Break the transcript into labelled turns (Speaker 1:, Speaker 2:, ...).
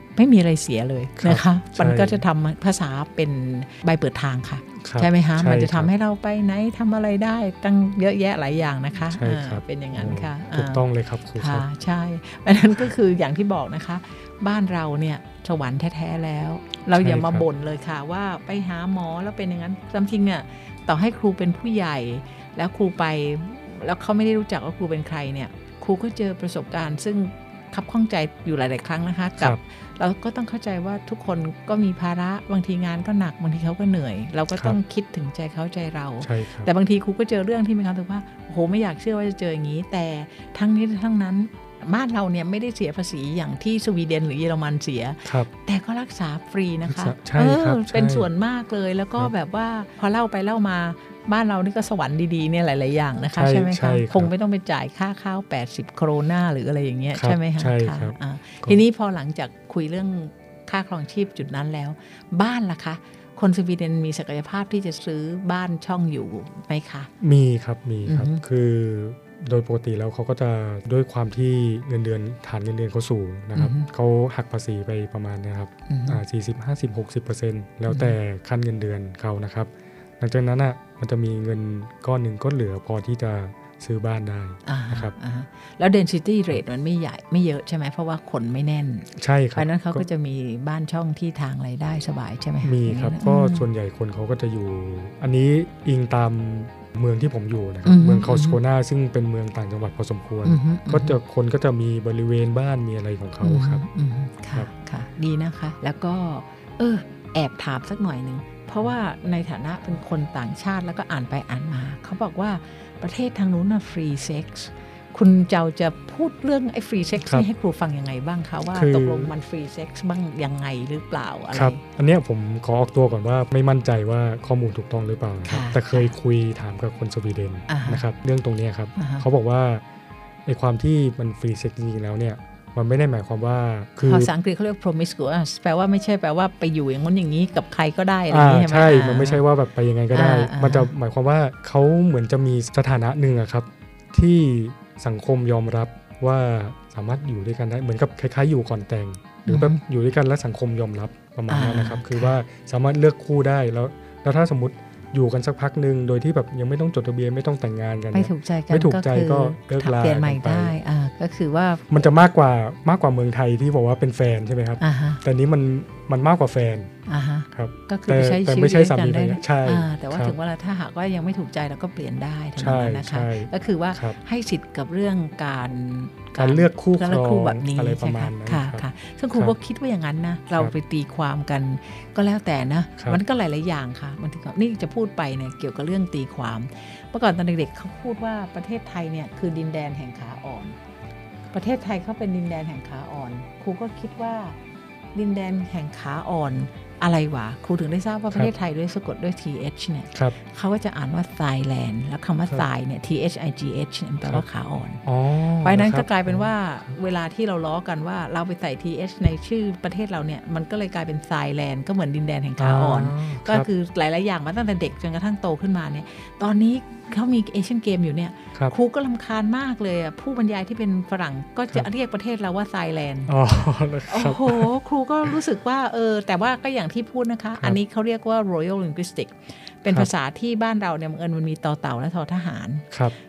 Speaker 1: ไม่มีอะไรเสียเลย
Speaker 2: ครับ
Speaker 1: นะคะ
Speaker 2: ใช่
Speaker 1: มันก็จะทำภาษาเป็นใบเปิดทางค่ะ
Speaker 2: ครับ
Speaker 1: ใช่ไหมคะมันจะ
Speaker 2: ค
Speaker 1: ทำ
Speaker 2: รับ
Speaker 1: ให้เราไปไหนทำอะไรได้ตั้งเยอะแยะหลายอย่างนะคะ
Speaker 2: ใช่ครับ
Speaker 1: อ่าเป็นอย่างนั้นค่ะ
Speaker 2: โอ้ถูก
Speaker 1: า
Speaker 2: ต้องเลยครับครูครั
Speaker 1: ค่ะ
Speaker 2: บ
Speaker 1: ใช่อันนั้นก็คืออย่างที่บอกนะคะ บ้านเราเนี่ยสวรรค์แท้ ๆ แล้ว เราอย่ามา
Speaker 2: ใช่ครับ
Speaker 1: บ่นเลยค่ะว่าไปหาหมอแล้วเป็นอย่างนั้นความจริงเนี่ยต่อให้ครูเป็นผู้ใหญ่ แล้วครูไปแล้วเขาไม่ได้รู้จักว่าครูเป็นใครเนี่ยครูก็เจอประสบการณ์ ซึ่งคับข้องใจอยู่หลาย ๆ ครั้งนะคะกั
Speaker 2: ครับ
Speaker 1: เราก็ต้องเข้าใจว่าทุกคนก็มีภาระบางทีงานก็หนักบางทีเขาก็เหนื่อย เราก็ต้องคิดถึงใจเขาใจเรา
Speaker 2: ใช่ครับ
Speaker 1: แต่บางทีครูก็เจอเรื่องที่มีความรู้สึกว่าโอ้โหไม่อยากเชื่อว่าจะเจออย่างนี้ แต่ทั้งนี้ทั้งนั้นบ้านเราเนี่ยไม่ได้เสียภาษีอย่างที่สวีเดนหรือเยอรมันเสีย
Speaker 2: ครับ
Speaker 1: แต่ก็รักษาฟรีนะคะ
Speaker 2: รักษาใช่
Speaker 1: เออ
Speaker 2: ครับ
Speaker 1: เป็น
Speaker 2: ใช่
Speaker 1: ส่วนมากเลยแล้วก็
Speaker 2: ครับ
Speaker 1: แบบว่าพอเล่าไปเล่ามาบ้านเรานี่ก็สวรรค์ดีๆเนี่ยหลาย ๆ อย่างนะคะ
Speaker 2: ใช่
Speaker 1: ใช่ไหม
Speaker 2: ใช่ค
Speaker 1: คะ
Speaker 2: รับ
Speaker 1: คงไม่ต้องไปจ่ายค่าข้าว 80 โครนาหรืออะไรอย่างเงี้ย
Speaker 2: ครับ
Speaker 1: ใช่ไหมคะ
Speaker 2: ใช่
Speaker 1: ะ
Speaker 2: ครับ
Speaker 1: อ่า
Speaker 2: ก็
Speaker 1: ทีนี้พอหลังจากคุยเรื่องค่าครองชีพจุดนั้นแล้ว บ้านล่ะคะ คนสวีเดนมีศักยภาพที่จะซื้อบ้านช่องอยู่ไหมคะ
Speaker 2: มีครับมีครับ
Speaker 1: อือฮึ
Speaker 2: คือโดยปกติแล้วเขาก็จะด้วยความที่เงินเดือนฐานเงินเดือนเขาสูงนะครับ
Speaker 1: อือฮึ
Speaker 2: เขาหักภาษีไปประมาณเนะครับ
Speaker 1: อือฮึ
Speaker 2: อ่าสี่สิบห้าสิบหกสิบเปอร์เซ็นต์แล้วแต่ขั้นเงินเดือนเขานะครับ หลังจากนั้นอ่ะมันจะมีเงินก้อนหนึ่งก็เหลือพอที่จะซื้อบ้านได้
Speaker 1: อ่า
Speaker 2: นะครับ
Speaker 1: อ่าแล้ว density rate มันไม่ใหญ่ไม่เยอะใช่ไหมเพราะว่าคนไม่แน่น
Speaker 2: ใช่ค
Speaker 1: เพ
Speaker 2: รับ
Speaker 1: ราะฉะนั้นเขาก็จะมีบ้านช่องที่ทางไรายได้สบายใช่ไหมะ
Speaker 2: มีครับ
Speaker 1: อย่าง
Speaker 2: ก็
Speaker 1: เงี้ยนะ
Speaker 2: ส่วนใหญ่คนเขาก็จะอยู่ อันนี้อิงตามเมืองที่ผมอยู่นะครับ
Speaker 1: อือฮึ
Speaker 2: เมืองคาส
Speaker 1: อือฮึ
Speaker 2: โคนาซึ่งเป็นเมืองต่างจังหวัดพอสมควร
Speaker 1: อืมฮึ
Speaker 2: ก็จะคนก็จะมีบริเวณบ้านมีอะไรของเขาครับ
Speaker 1: อืมฮึ
Speaker 2: ครั
Speaker 1: ค่ะ
Speaker 2: บ
Speaker 1: ค่ะ ดีนะคะ แล้วก็ เออ แอบถามสักหน่อยหนึ่ง เพราะว่าในฐานะเป็นคนต่างชาติแล้วก็อ่านไปอ่านมา เขาบอกว่าประเทศทางนู้นน่ะฟรีเซ็กซ์คุณเจ้าจะพูดเรื่องไอ้ฟรีเซ็กซ์
Speaker 2: ครับ
Speaker 1: นี่ให้ครูฟังยังไงบ้างคะว่า
Speaker 2: คือ
Speaker 1: ตกลงมันฟรีเซ็กซ์บ้างยังไงหรือเปล่าอะไร
Speaker 2: ครับ อันเนี้ยผมขอออกตัวก่อนว่าไม่มั่นใจว่าข้อมูลถูกต้องหรือเปล่านะครับ
Speaker 1: ค่ะ
Speaker 2: แต่เคยคุยถามกับคนสวีเดน
Speaker 1: อ่าฮะ
Speaker 2: นะครับ เรื่องตรงเนี้ยครับ
Speaker 1: อ่าฮะ
Speaker 2: เขาบอกว่าไอความที่มันฟรีเซ็กจริงๆแล้วเนี่ย มันไม่ได้หมายความว่าคือ
Speaker 1: ภาษาอังกฤษเขาเรียก promiscuous แปลว่าไม่ใช่แปลว่าไปอยู่อย่างง้นอย่างนี้กับใครก็ได้อะไรอ
Speaker 2: อ่า
Speaker 1: ย่างนี้ใช่ไหม
Speaker 2: ใช่
Speaker 1: อ่า
Speaker 2: มันไม่ใช่ว่าแบบไปยังไงก็ได้
Speaker 1: อ่าอ่ามั
Speaker 2: มันจะหมายความว่าเขาเหมือนจะมีสถานะหนึ่งอะครับ ที่สังคมยอมรับว่าสามารถอยู่ด้วยกันได้เหมือนกับคล้าย ๆ อยู่ก่อนแต่ง หรืออ
Speaker 1: อฮึ
Speaker 2: แบบอยู่ด้วยกันแล้วสังคมยอมรับประมาณนั้นนะครับ
Speaker 1: อ่า
Speaker 2: คือว่าสามารถเลือกคู่ได้แล้ว แล้วถ้าสมมติอยู่กันสักพักหนึ่งโดยที่แบบยังไม่ต้องจดทะเบียนไม่ต้องแต่งงานกัน
Speaker 1: ไม่
Speaker 2: เนี่ย
Speaker 1: ถูกใจกัน
Speaker 2: ไม่ถูกใจก็
Speaker 1: คือ
Speaker 2: เลิกลา
Speaker 1: เปลี่ยนใหม่
Speaker 2: กันไป
Speaker 1: ได้อ่าก็คือว่า
Speaker 2: มันจะมากกว่ามากกว่าเมืองไทยที่บอกว่าเป็นแฟนใช่ไหมครับ
Speaker 1: อ่าฮะ
Speaker 2: แต่นี้มันมันมากกว่าแฟน
Speaker 1: อ่าฮะ
Speaker 2: ครับ
Speaker 1: ก็คือ
Speaker 2: แต่
Speaker 1: ไปใช้
Speaker 2: แต่
Speaker 1: ชีวิ
Speaker 2: ไม่
Speaker 1: ต
Speaker 2: ใช่
Speaker 1: ด้วยกั
Speaker 2: สามี
Speaker 1: น
Speaker 2: ภ
Speaker 1: ได้
Speaker 2: รรยาใช่
Speaker 1: อ่าแต่
Speaker 2: ค
Speaker 1: ว่า
Speaker 2: รับ
Speaker 1: ถึงเวลาถ้าหากว่ายังไม่ถูกใจเราก็เปลี่ยนได้ทั้ง
Speaker 2: ใช่
Speaker 1: นั้นนะคะ
Speaker 2: ใช่
Speaker 1: ก็คือว่า
Speaker 2: ครับ
Speaker 1: ให้สิทธิ์กับเรื่องการ
Speaker 2: การเลือกคู่ค
Speaker 1: การ
Speaker 2: ร
Speaker 1: เลือก
Speaker 2: อ
Speaker 1: คู่
Speaker 2: ง
Speaker 1: แบบนี้
Speaker 2: อะไรประมา
Speaker 1: ใช่
Speaker 2: ณ
Speaker 1: ค่ะ
Speaker 2: นั้น
Speaker 1: ค่ะ
Speaker 2: ครับ
Speaker 1: ค่ะซึ่งครู
Speaker 2: ครับ
Speaker 1: ก็คิดว่าอย่างนั้นนะเรา
Speaker 2: ครับ
Speaker 1: ไปตีความกันก็แล้วแต่นะครับ มันก็หลาย ๆ อย่างค่ะมันถึงกับนี่จะพูดไปเนี่ยเกี่ยวกับเรื่องตีความเมื่อก่อนตอนเด็กๆเขาพูดว่าประเทศไทยเนี่ยคือดินแดนแห่งขาอ่อน ประเทศไทยเขาเป็นดินแดนแห่งขาอ่อน ครูก็คิดว่า ดินแดนแห่งขาอ่อนอะไรวะ ครูถึงได้ทราบว่าประเทศไทยด้วยสะกดด้วย th เนี่ย
Speaker 2: ครับ
Speaker 1: เขาก็จะอ่านว่าไซแลนด์แล้วคำว่า
Speaker 2: ครับ
Speaker 1: ไซเนี่ย th i g h เนี่ยมันแปลว่าขาอ่อน
Speaker 2: อ๋อ
Speaker 1: เพราะฉะนั้น
Speaker 2: ค
Speaker 1: ก็
Speaker 2: บ
Speaker 1: กลายเป็นว่าเวลาที่เราล้อกันว่าเราไปใส่ th ในชื่อประเทศเราเนี่ยมันก็เลยกลายเป็นไซแลนด์ก็เหมือนดินแดนแห่งขาอ่อน ก็
Speaker 2: รับ
Speaker 1: คือหลาย ๆ อย่างมาตั้งแต่เด็กจนกระทั่งโตขึ้นมาเนี่ย ตอนนี้เขามีเอเชียนเกมอยู่เนี่ย
Speaker 2: ครับ
Speaker 1: ครูก็ลำคาญมากเลยอะผู้บรรยายที่เป็นฝรั่งก็จะเรียกประเทศเราว่าไซแลนด์
Speaker 2: อ๋อแล้ว
Speaker 1: โอ้
Speaker 2: ครับ
Speaker 1: โห ครูก็รู้สึกว่าเออ แต่ว่าก็อย่างที่พูดนะ
Speaker 2: ค
Speaker 1: คะ
Speaker 2: รับ
Speaker 1: อันนี้เขาเรียกว่า royal linguistic เป็น
Speaker 2: ครับ
Speaker 1: ภาษาที่บ้านเราเนี่ยบังเอิญมันมีต่อเต่าและทอทหาร
Speaker 2: ครับ